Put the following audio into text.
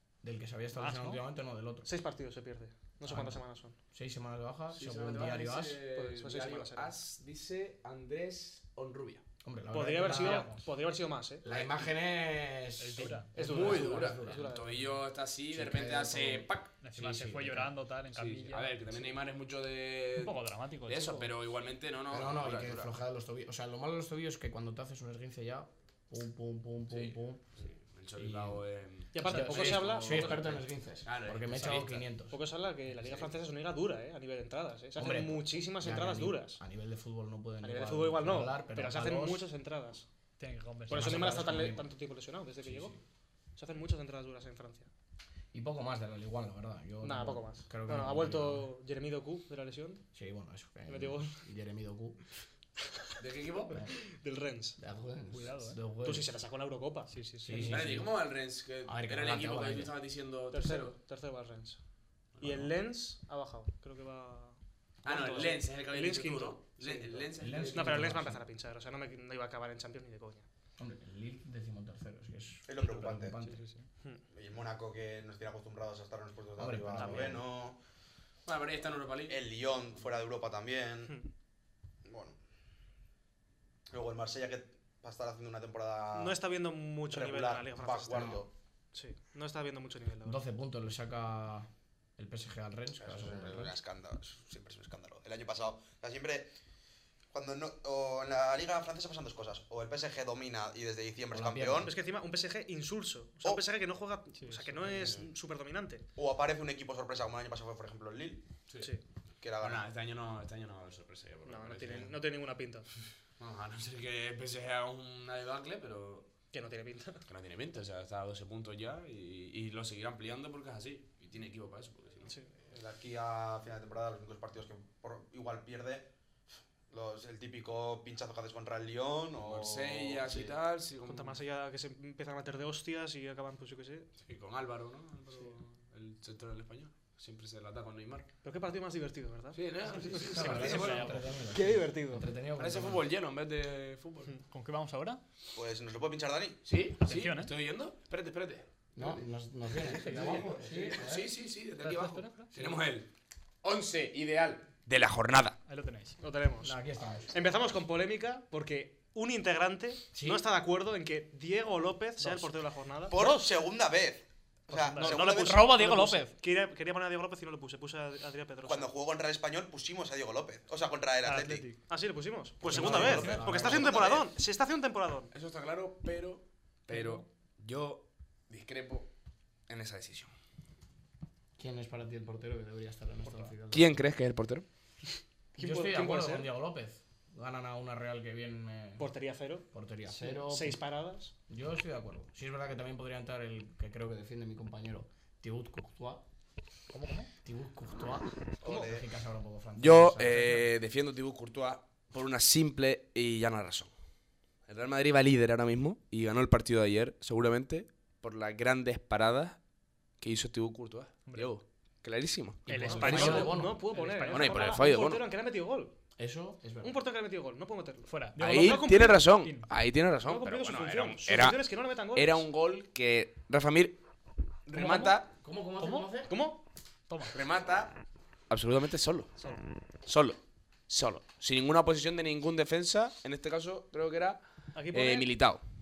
del que se había estado Ah, lesionando ¿no? últimamente, no del otro. Seis partidos se pierde. No sé Ah, cuántas no. semanas son. Seis semanas de baja, Sí, según se diario llama, As. dice- Pues, pues, sí, diario semana será. As dice Andrés Onrubia. Hombre, la Podría verdad haber es que Pues sido, la- podría haber sido más, ¿eh? La imagen es... Es dura. Es dura, Muy es dura. es El tobillo está así, de Sí, repente cae hace como- pac. Encima Sí, se sí, fue me llorando, tal, en Sí, sí. camilla. A ver, que también Neymar es mucho de. Un poco dramático. de el eso, chico. pero igualmente no, no. No, no, dura, hay que dura. aflojar los tobillos. O sea, lo malo de los tobillos es que cuando te haces un esguince ya... Pum, pum, pum, pum, Sí. pum. Sí, el choripao es. Y aparte, O sea, poco soy- se habla. Soy poco- experto en esguinces. Claro, Porque pues me he echado especialista. 500. Poco se habla que la liga francesa es una liga dura, ¿eh? A nivel de entradas, ¿eh? Se hacen Hombre, muchísimas Ya, entradas a ni- duras. A nivel de fútbol no pueden. A nivel de fútbol igual no, hablar, pero, se hacen palos- muchas entradas. Tiene que compensar. Por eso más Neymar entradas está tan le- conmigo. tanto tiempo lesionado desde que Sí, llegó. sí. Se hacen muchas entradas duras en Francia. Y poco más de la Ligue 1, la verdad. Yo Nada, no- poco más. creo que bueno, no ha podría- vuelto Jeremy Doku de la lesión Sí, bueno, eso. que- metió gol. Jeremy Doku. ¿De qué equipo? del Rennes. Cuidado, eh. Tú sí se la sacó en la Eurocopa. Sí, sí, Sí, sí. sí. Vale, Vale, ¿y cómo va el Rennes? Que A ver, que era el no la equipo tengo que ni tú idea. estabas diciendo Tercero, tercero. tercero va el Rennes. Ah, Y el Lens ha bajado. Creo que va. Ah, no, cuarto. el Lens es el que había Lens dicho tú, quinto. ¿no? Le- Sí. El Lens es El el Lens- que- No, pero el Lens va a Sí. empezar a pinchar. O sea, no, me- no iba a acabar en Champions ni de coña. Hombre, el Lille decimotercero, sí que es. Es lo preocupante. Sí, sí, sí. Y el Mónaco que nos tiene acostumbrados a estar en los puestos de Hombre, arriba. también. noveno. Bueno, Ah, pero ahí está en Europa League. El Lyon fuera de Europa también. Hmm. Bueno. Luego el Marsella que va a estar haciendo una temporada No está viendo mucho nivel en la regular. Liga va Francesa. este cuarto. Sí, no está viendo mucho nivel. la verdad. 12 puntos le saca el PSG al Rennes. que va Eso segundo siempre es el un Rennes. escándalo, es- siempre es un escándalo. El año pasado, o sea, siempre cuando no, o en la liga francesa pasan dos cosas, o el PSG domina y desde diciembre O es la campeón, Pero es que encima un PSG insulso. O sea, Oh. un PSG que no juega. o sea, que no es sí. súper dominante. o aparece un equipo sorpresa como el año pasado fue por ejemplo el Lille, Sí. que era Ah, ganar. no, este año no, este año no va a haber sorpresa. ya, porque No, no parece- tiene, no tiene ninguna pinta. No, este a no ser que el PSG haga una debacle, pero Que no tiene pinta. que no tiene pinta. O sea, está a 12 puntos ya y, y lo seguirá ampliando porque es así. Y tiene equipo para eso, porque si no... Sí. De aquí a final de temporada los únicos partidos que por- igual pierde los, el típico pinchazo que haces contra el Lyon o Marsella sí. y tal, sí, con, Oh, Contra más allá que se empiezan a meter de hostias y acaban, pues yo qué sé. sí, con Álvaro, ¿no? Álvaro, el sector del español. Siempre se la da con Neymar. Pero qué partido más divertido, ¿verdad? Sí, ¿no? La verdad es que bueno. entretenido. Qué divertido. Entretenido. Parece con- fútbol lleno en vez de fútbol. ¿Con qué vamos ahora? Pues nos lo puede pinchar Dani. ¿Sí? ¿Sí? Atención, ¿eh? ¿Estoy oyendo? Espérate, espérate. No, nos, nos viene. Sí, sí, sí. Sí, sí, sí, desde aquí Espera, abajo. espera, espera. Tenemos el 11 ideal de la jornada. Ahí lo tenéis. Lo tenemos. No, aquí estamos. Empezamos con polémica porque un integrante Sí. no está de acuerdo en que Diego López sea el portero de la jornada. Por segunda vez. O sea, No, no segunda le vez puse. Robo a No le Diego puse. López. Quería, quería poner a Diego López y no lo puse. Puse a Adrián Pedrosa. cuando jugó contra el Español pusimos a Diego López. O sea, contra el Al Atlético. Athletic. Ah, sí, lo pusimos. Pues Pues segunda no, vez. Diego López. Porque está haciendo un Segunda temporadón. Se está haciendo un temporadón. Eso está claro, pero. Pero yo discrepo en esa decisión. ¿Quién es para ti el portero que debería estar en esta ciudad? ¿Quién crees que es el portero? ¿Quién Yo puede- estoy de quién puede acuerdo ser? con Diego López. Ganan a una Real que viene. eh, Portería cero. portería cero. Seis paradas. Yo estoy de acuerdo. Sí, es verdad que también podría entrar el que creo que defiende mi compañero, Thibaut Courtois. ¿Cómo, cómo? Thibaut Courtois. ¿Cómo? Ole. que sabrá un poco francés. Yo ¿sabes? eh, defiendo a Thibaut Courtois por una simple y llana razón. El Real Madrid va líder ahora mismo y ganó el partido de ayer, seguramente, por las grandes paradas que hizo Thibaut Courtois. Hombre. Diego, clarísimo. El Bueno, español. fallo de Bono. No puedo El poner. español. ¿eh? Bueno, y por el Ah, fallo de Un portero Bono. en que le ha metido gol. Eso es verdad. Un portero en que le ha metido gol. No puedo meterlo. Fuera. Diego Ahí López. tiene razón, fin. ahí tiene No ha razón. Pero cumplido su bueno, era un, función. Su era, función es que no le metan goles. era un gol que Rafa Mir remata, ¿Cómo, cómo, hace, cómo hace? ¿Cómo? Toma. remata absolutamente solo. Solo. Solo. Sin ninguna posición de ningún defensa. En este caso, creo que era Aquí pone- eh, Militao.